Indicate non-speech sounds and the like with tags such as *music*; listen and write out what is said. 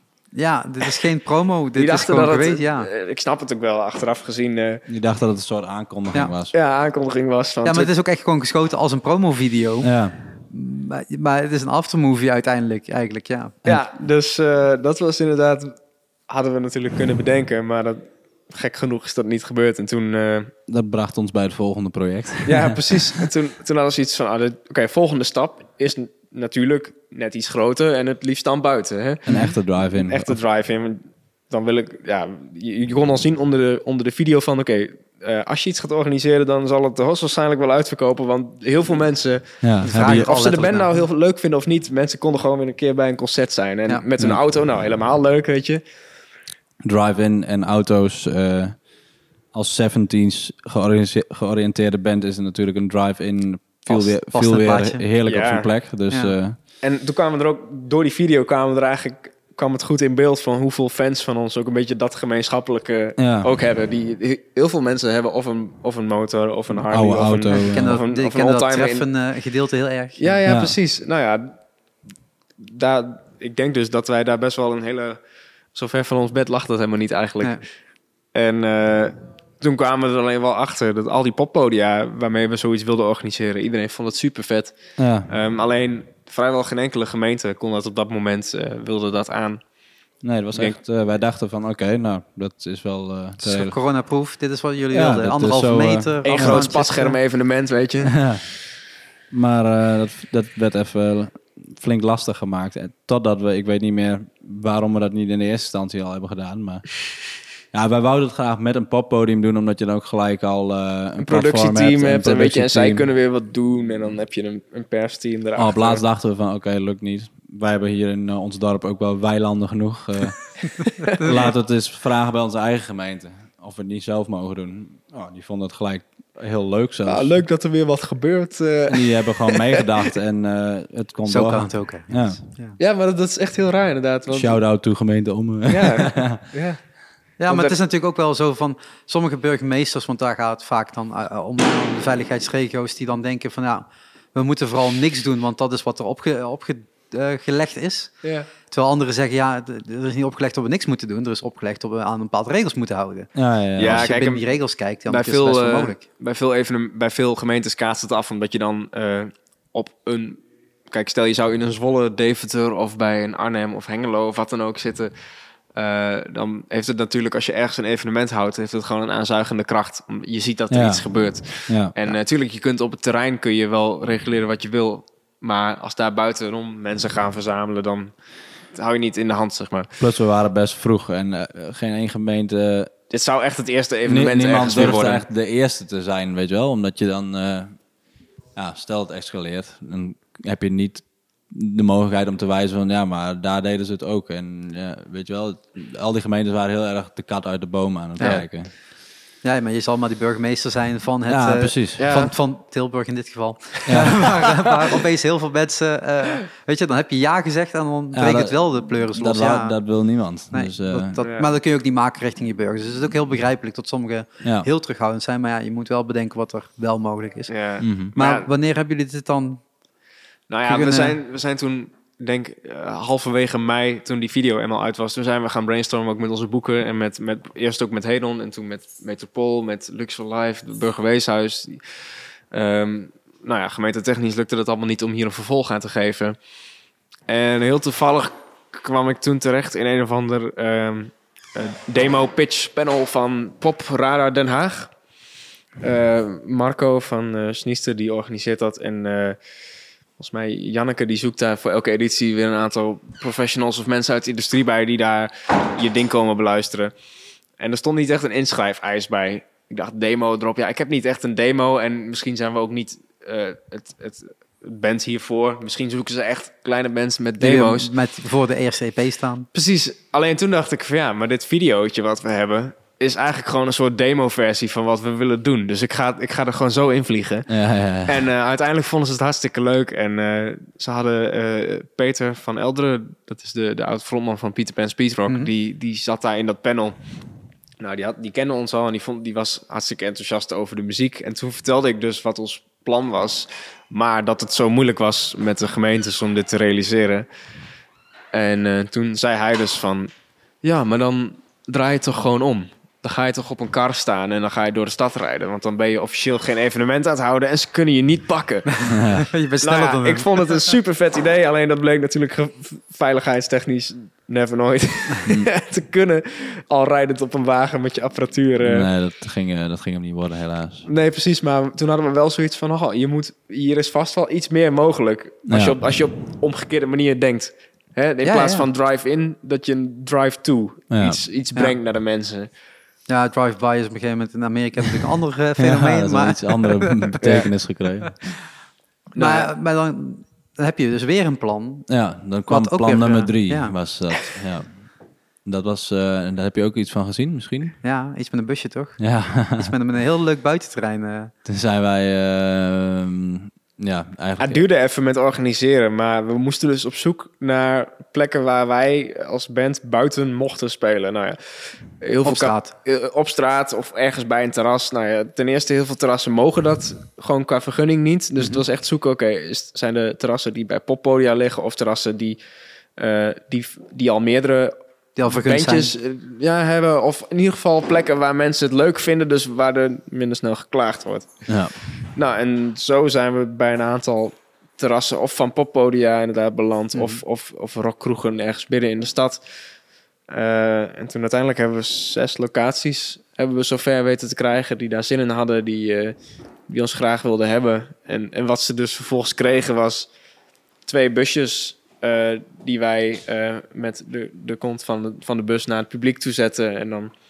Ja, dit is geen promo. *laughs* Dit Die is dachten gewoon dat het, geweest, ja. eh, ik snap het ook wel, achteraf gezien, eh, Die dacht dat het een soort aankondiging Ja. was. ja, aankondiging was van... Ja, maar het is ook echt gewoon geschoten als een promovideo. Ja. Maar, maar het is een aftermovie uiteindelijk, eigenlijk, ja. Ja, dus eh, dat was inderdaad, hadden we natuurlijk kunnen bedenken, maar dat, gek genoeg is dat niet gebeurd. En toen, eh, Dat bracht ons bij het volgende project. *laughs* ja, *laughs* precies. En toen, toen hadden ze iets van, ah, oké, volgende stap is natuurlijk net iets groter en het liefst dan buiten. Hè? Een echte drive-in. Een echte drive-in. Dan wil ik, ja, je, je kon al zien onder de, onder de video van, oké, eh, als je iets gaat organiseren, dan zal het hoogstwaarschijnlijk wel uitverkopen, want heel veel mensen Ja, vragen of ze de band nou heel leuk vinden of niet, mensen konden gewoon weer een keer bij een concert zijn. En Ja. met hun auto, nou helemaal leuk, weet je. Drive-in en auto's. eh, als 17s georiënte- georiënteerde band is het natuurlijk een drive-in. Viel Past- weer, plaatje. heerlijk op zijn plek. Dus Ja. eh, En toen kwamen we er ook, door die video kwamen we er eigenlijk, kwam het goed in beeld van hoeveel fans van ons ook een beetje dat gemeenschappelijke Ja. ook hebben. Die, heel veel mensen hebben of een, of een motor, of een Harley, oude of auto. Een, Ik ken Of dat, een- ik of een ken dat treffen eh, gedeelte heel erg. ja, ja, Ja. precies. Nou ja, daar, ik denk dus dat wij daar best wel een hele, zover van ons bed lag dat helemaal niet eigenlijk. Nee. En eh, toen kwamen we er alleen wel achter dat al die poppodia waarmee we zoiets wilden organiseren, iedereen vond het super vet. ja. Ehm, alleen vrijwel geen enkele gemeente kon dat op dat moment, eh, wilde dat aan. Nee, het was denk- echt... eh, wij dachten van, oké, nou, dat is wel... eh, Het is coronaproof, dit is wat jullie Ja, dat wilden. Anderhalve zo, meter. Eén groot spatscherm evenement, weet je. *laughs* Ja. Maar eh, dat, dat werd even flink lastig gemaakt. En Totdat we, ik weet niet meer waarom we dat niet in de eerste instantie al hebben gedaan. Maar ja, wij wouden het graag met een poppodium doen, omdat je dan ook gelijk al eh, een, productieteam hebt een en, weet je, en zij kunnen weer wat doen. En dan heb je een, een persteam erachter. Al op laatst dachten we van, oké, lukt niet. Wij hebben hier in eh, ons dorp ook wel weilanden genoeg. eh *laughs* laten we het eens vragen bij onze eigen gemeente. Of we het niet zelf mogen doen. Oh, die vonden het gelijk heel leuk zelfs. Nou, leuk dat er weer wat gebeurt. eh. Die hebben gewoon *laughs* meegedacht en eh, het kon Zo kan het ook. Hè. Ja. Ja. Ja, maar dat, dat is echt heel raar inderdaad. Want, Shout-out to gemeente om. Ja, ja. *laughs* Ja, maar het is natuurlijk ook wel zo van sommige burgemeesters, want daar gaat het vaak dan eh, om, de veiligheidsregio's, die dan denken van ja, we moeten vooral niks doen, want dat is wat er opge, opgelegd is. Ja. Terwijl anderen zeggen, ja, er is niet opgelegd dat we niks moeten doen. Er is opgelegd dat we aan een bepaalde regels moeten houden. Ja, ja, ja. Ja, Als je kijk, binnen en die regels kijkt, dan bij, is het best veel, wel eh, mogelijk. bij, veel bij veel gemeentes kaatst het af omdat je dan eh, op een... Kijk, stel je zou in een Zwolle, Deventer of bij een Arnhem of Hengelo of wat dan ook zitten... eh, dan heeft het natuurlijk, als je ergens een evenement houdt, heeft het gewoon een aanzuigende kracht. Om- Je ziet dat er Ja. iets gebeurt. ja. En natuurlijk, je kunt op het terrein kun je wel reguleren wat je wil. Maar als daar buitenom mensen gaan verzamelen, dan hou je niet in de hand, zeg maar. Plus we waren best vroeg en eh, geen één gemeente... Dit zou echt het eerste evenement niemand durfde worden. echt de eerste te zijn, weet je wel. Omdat je dan... eh, ja, stel het escaleert, dan heb je niet de mogelijkheid om te wijzen van... Ja, maar daar deden ze het ook. En ja, weet je wel, al die gemeentes waren heel erg de kat uit de boom aan het kijken. Ja, maar je zal maar die burgemeester zijn van het... Ja, eh, precies. Ja. Van, van Tilburg in dit geval. Ja. *laughs* waar, waar opeens heel veel mensen... eh, weet je, dan heb je ja gezegd en dan Ja, breekt dat- het wel de pleuris Dat, los. wou- ja. dat wil niemand. Nee, dus, eh, dat, dat- Ja. Maar dat kun je ook niet maken richting je burgers. Dus het is ook heel begrijpelijk dat sommigen ja. heel terughoudend zijn. Maar ja, je moet wel bedenken wat er wel mogelijk is. Ja. Mhm. Maar Ja. wanneer hebben jullie dit dan... Nou ja, we zijn, we zijn toen, denk eh, halverwege mei, toen die video eenmaal uit was, toen zijn we gaan brainstormen ook met onze boeken. En met, met eerst ook met Hedon en toen met Metropool, met Luxor Live, het Burgerweeshuis. Die- Ehm, nou ja, gemeentetechnisch lukte het allemaal niet om hier een vervolg aan te geven. En heel toevallig kwam ik toen terecht in een of ander ehm, eh, demo pitch panel van Pop Radar Den Haag. Eh, Marco van eh Sniester die organiseert dat en volgens mij Janneke die zoekt daar voor elke editie weer een aantal professionals of mensen uit de industrie bij die daar je ding komen beluisteren. En er stond niet echt een inschrijfeis bij. Ik dacht demo erop. Ja, ik heb niet echt een demo en misschien zijn we ook niet eh, het, het band hiervoor. Misschien zoeken ze echt kleine bands met demo's. Met voor de eerste EP staan. Precies. Alleen toen dacht ik van ja, maar dit videootje wat we hebben is eigenlijk gewoon een soort demo-versie van wat we willen doen. Dus ik ga, ik ga er gewoon zo in vliegen. Ja, ja, ja. En eh, uiteindelijk vonden ze het hartstikke leuk. En eh, ze hadden eh, Peter van Elderen, dat is de, de oud-frontman van Peter Pan Speedrock, Mhm. die, die zat daar in dat panel. Nou, die, had, die kende ons al en die, vond, die was hartstikke enthousiast over de muziek. En toen vertelde ik dus wat ons plan was. Maar dat het zo moeilijk was met de gemeentes om dit te realiseren. En toen zei hij dus van... Ja, maar dan draai je toch gewoon om. Dan ga je toch op een kar staan en dan ga je door de stad rijden. Want dan ben je officieel geen evenement aan het houden en ze kunnen je niet pakken. *laughs* je bent sneller Nou ja, dan ik hem. vond het een super vet idee. Alleen dat bleek natuurlijk veiligheidstechnisch never nooit *laughs* *laughs* te kunnen. Al rijdend op een wagen met je apparatuur. eh. Nee, dat ging, eh, dat ging hem niet worden, helaas. Nee, precies. Maar toen hadden we wel zoiets van... Oh, je moet, hier is vast wel iets meer mogelijk. Als, Ja. je, op, als je op omgekeerde manier denkt. Hè? In plaats van drive-in, dat je een drive-to. Iets, iets brengt naar de mensen. Ja, drive-by is op een gegeven moment in Amerika natuurlijk een ander eh, *laughs* Ja, fenomeen. is maar een iets andere *laughs* *laughs* betekenis gekregen. maar, maar dan, dan heb je dus weer een plan. Ja, dan kwam plan weer, nummer eh, drie. ja. Was dat, ja. Dat was, eh, daar heb je ook iets van gezien misschien? Ja, iets met een busje toch? Ja, Iets met een, met een heel leuk buitenterrein. eh. toen zijn wij, ja, Het eigenlijk... duurde even met organiseren, maar we moesten dus op zoek naar plekken waar wij als band buiten mochten spelen. Nou ja, heel veel Op straat. ka- eh, op straat of ergens bij een terras. Nou ja, ten eerste heel veel terrassen mogen dat gewoon qua vergunning niet. Dus het was echt zoeken, oké, zijn de terrassen die bij poppodia liggen of terrassen die, eh, die, die al meerdere Die al vergund zijn. bandjes eh, ja, hebben. Of in ieder geval plekken waar mensen het leuk vinden, dus waar er minder snel geklaagd wordt. Ja, Nou, en zo zijn we bij een aantal terrassen of van poppodia inderdaad beland, Mhm. of, of, of rockkroegen ergens binnen in de stad. Eh, en toen uiteindelijk hebben we zes locaties hebben we zover weten te krijgen die daar zin in hadden, die, eh, die ons graag wilden hebben. En, en wat ze dus vervolgens kregen was twee busjes eh, die wij eh, met de, de kont van de, van de bus naar het publiek toe zetten en dan